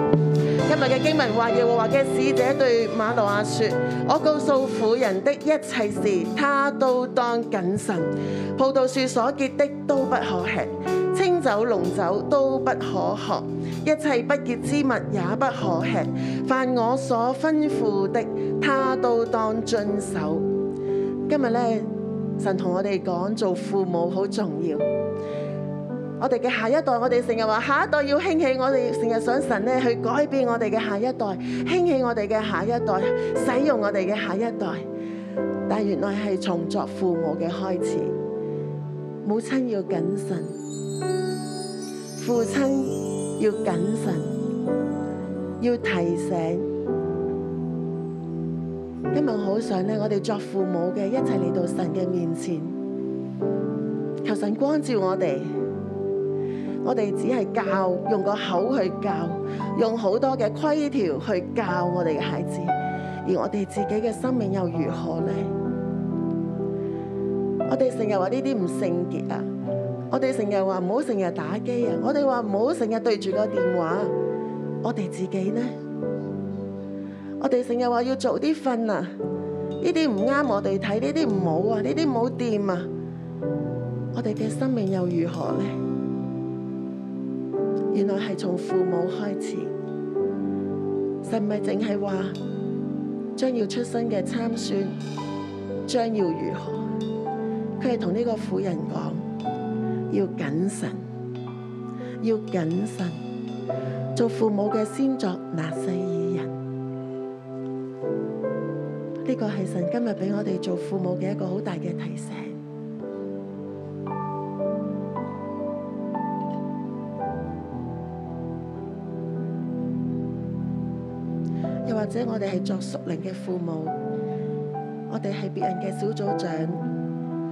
今日嘅經文話耶和華嘅使者對馬諾亞說：我告訴婦人的一切事，他都當謹慎。葡萄樹所結的都不可吃，清酒濃酒都不可喝，一切不潔之物也不可吃。凡我所吩咐的，他都當遵守。今日咧，神同我哋講做父母好重要。我哋嘅下一代，我哋成日話下一代要興起，我哋成日想神咧去改變我哋嘅下一代，興起我哋嘅下一代，使用我哋嘅下一代。但係原來係從作父母嘅開始，母親要謹慎，父親要謹慎，要提醒。今日我好想咧，我哋作父母嘅一齊嚟到神嘅面前，求神光照我哋。我哋只係教，用個口去教，用好多嘅規條去教我哋嘅孩子，而我哋自己嘅生命又如何呢？我哋成日話呢啲唔聖潔啊！我哋成日話唔好成日打機啊！我哋話唔好成日對住個電話，我哋自己呢？我哋成日話要早啲瞓啊！呢啲唔啱我哋睇，呢啲唔好啊，呢啲唔好掂啊！我哋嘅生命又如何呢？原來係從父母開始，神咪淨係話將要出生嘅參孫將要如何？佢係同呢個婦人講，要謹慎，要謹慎，做父母嘅先作拿細耳人。呢個係神今日俾我哋做父母嘅一個好大嘅提醒。又或者我哋係作熟齡嘅父母，我哋係別人嘅小組長，